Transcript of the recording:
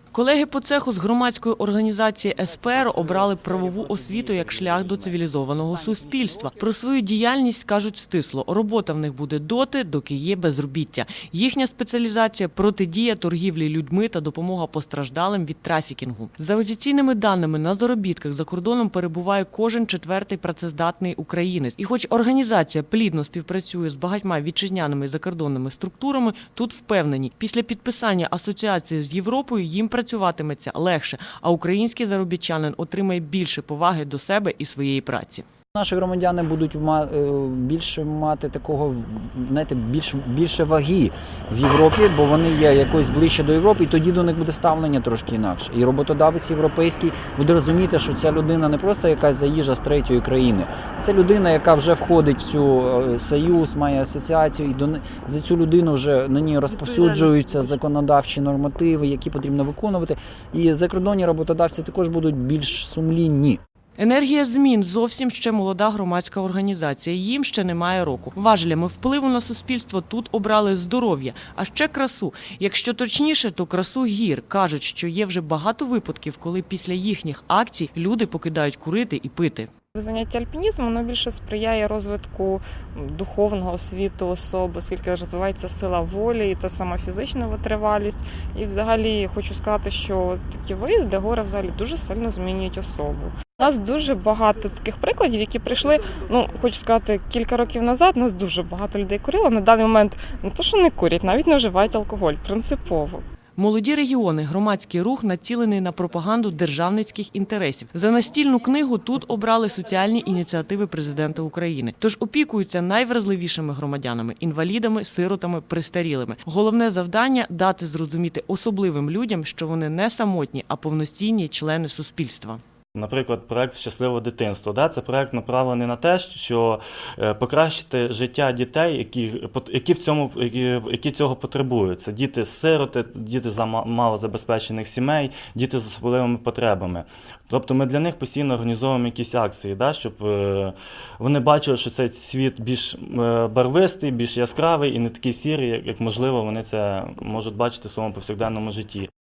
Колеги по цеху з громадської організації СПР обрали правову освіту як шлях до цивілізованого суспільства. Про свою діяльність кажуть стисло. Робота в них буде доти, доки є безробіття. Їхня спеціалізація протидія торгівлі людьми та допомога постраждалим від трафікінгу. За офіційними даними на заробітках за кордоном перебуває кожен четвертий працездатний українець. І, хоч організація плідно співпрацює з багатьма вітчизняними закордонними структурами, тут впевнені, після підписання асоціації з Європою їм працюватиметься легше, а український заробітчанин отримає більше поваги до себе і своєї праці. Наші громадяни будуть е, більше мати такого, знаєте, більш, більше ваги в Європі, бо вони є якось ближче до Європи, і тоді до них буде ставлення трошки інакше. І роботодавець європейський буде розуміти, що ця людина не просто якась заїжджа з третьої країни, це людина, яка вже входить в цю е, союз, має асоціацію, і до за цю людину вже на ній розповсюджуються законодавчі нормативи, які потрібно виконувати. І закордонні роботодавці також будуть більш сумлінні. Енергія змін зовсім ще молода громадська організація. Їм ще немає року. Важелями впливу на суспільство тут обрали здоров'я, а ще красу. Якщо точніше, то красу гір кажуть, що є вже багато випадків, коли після їхніх акцій люди покидають курити і пити. Заняття альпінізмом воно більше сприяє розвитку духовного освіту особи, оскільки розвивається сила волі і та сама фізична витривалість. І взагалі хочу сказати, що такі виїзди гори взагалі дуже сильно змінюють особу. У нас дуже багато таких прикладів, які прийшли. Ну хочу сказати, кілька років назад. Нас дуже багато людей курило. На даний момент не то, що не курять, навіть не вживають алкоголь принципово. Молоді регіони, громадський рух націлений на пропаганду державницьких інтересів. За настільну книгу тут обрали соціальні ініціативи президента України. Тож опікуються найвразливішими громадянами, інвалідами, сиротами, престарілими. Головне завдання дати зрозуміти особливим людям, що вони не самотні, а повноцінні члени суспільства. Наприклад, проект Щасливе дитинство. Да? Це проект направлений на те, що е, покращити життя дітей, які, які, в цьому, які, цього потребують. Це діти-сироти, діти з ма- малозабезпечених сімей, діти з особливими потребами. Тобто ми для них постійно організовуємо якісь акції, да? щоб е, вони бачили, що цей світ більш е, барвистий, більш яскравий і не такий сірий, як можливо вони це можуть бачити в своєму повсякденному житті.